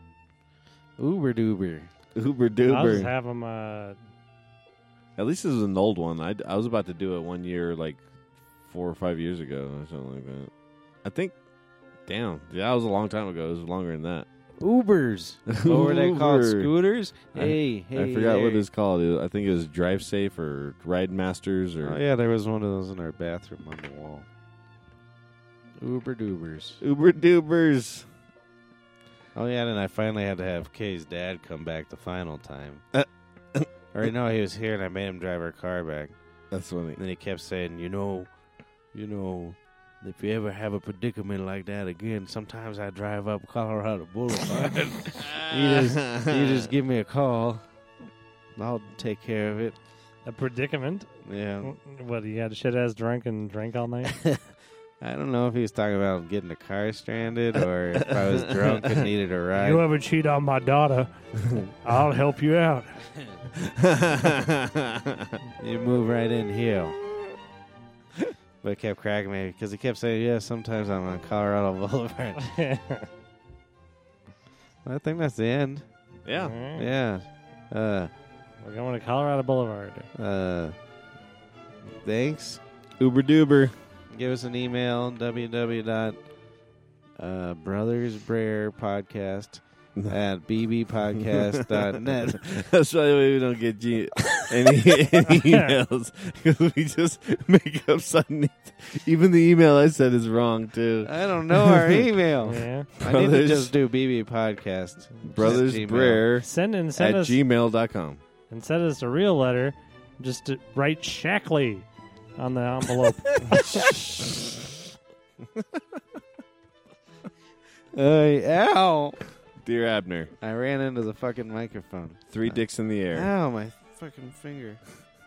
Uber Doober. Uber I'll just Duber. have him. Uh, At least this is an old one. I, I was about to do it one year, like four or five years ago, or something like that. I think, damn, yeah, that was a long time ago. It was longer than that. Ubers. What were they called? Uber. Scooters? I- Hey, hey. I forgot what there. it was called. It- I think it was Drive Safe or Ride Masters or Oh, yeah, there was one of those in our bathroom on the wall. Uber Doobers. Uber Dubers. Oh, yeah, and I finally had to have Kay's dad come back the final time. Uh, or, no, he was here and I made him drive our car back. That's funny. And then he kept saying, you know, you know, if you ever have a predicament like that again, sometimes I drive up Colorado Boulevard. you just you just give me a call. I'll take care of it. a predicament. Yeah. What he had shit ass drunk and drank all night. I don't know if he was talking about getting the car stranded or if I was drunk and needed a ride. ever cheat on my daughter? I'll help you out. You move right in here. But it kept cracking me because he kept saying, yeah, sometimes I'm on Colorado Boulevard. I think that's the end. yeah. Alright. Yeah. Uh, We're going to Colorado Boulevard. uh, thanks. Uber Duber. Give us an email, www. Uh, Brothers Prayer Podcast at bbpodcast.net. That's why we don't get G- any, any emails because we just make up something. Even the email I said is wrong too. I don't know our email. Yeah. I need to Brothers- just do BB Podcast. Brothers Gmail. Brer Send and at send us gmail.com. and send us a real letter. Just to write Shackley on the envelope. Uh, ow. Dear Abner, I ran into the fucking microphone. three dicks in the air. Ow, my fucking finger.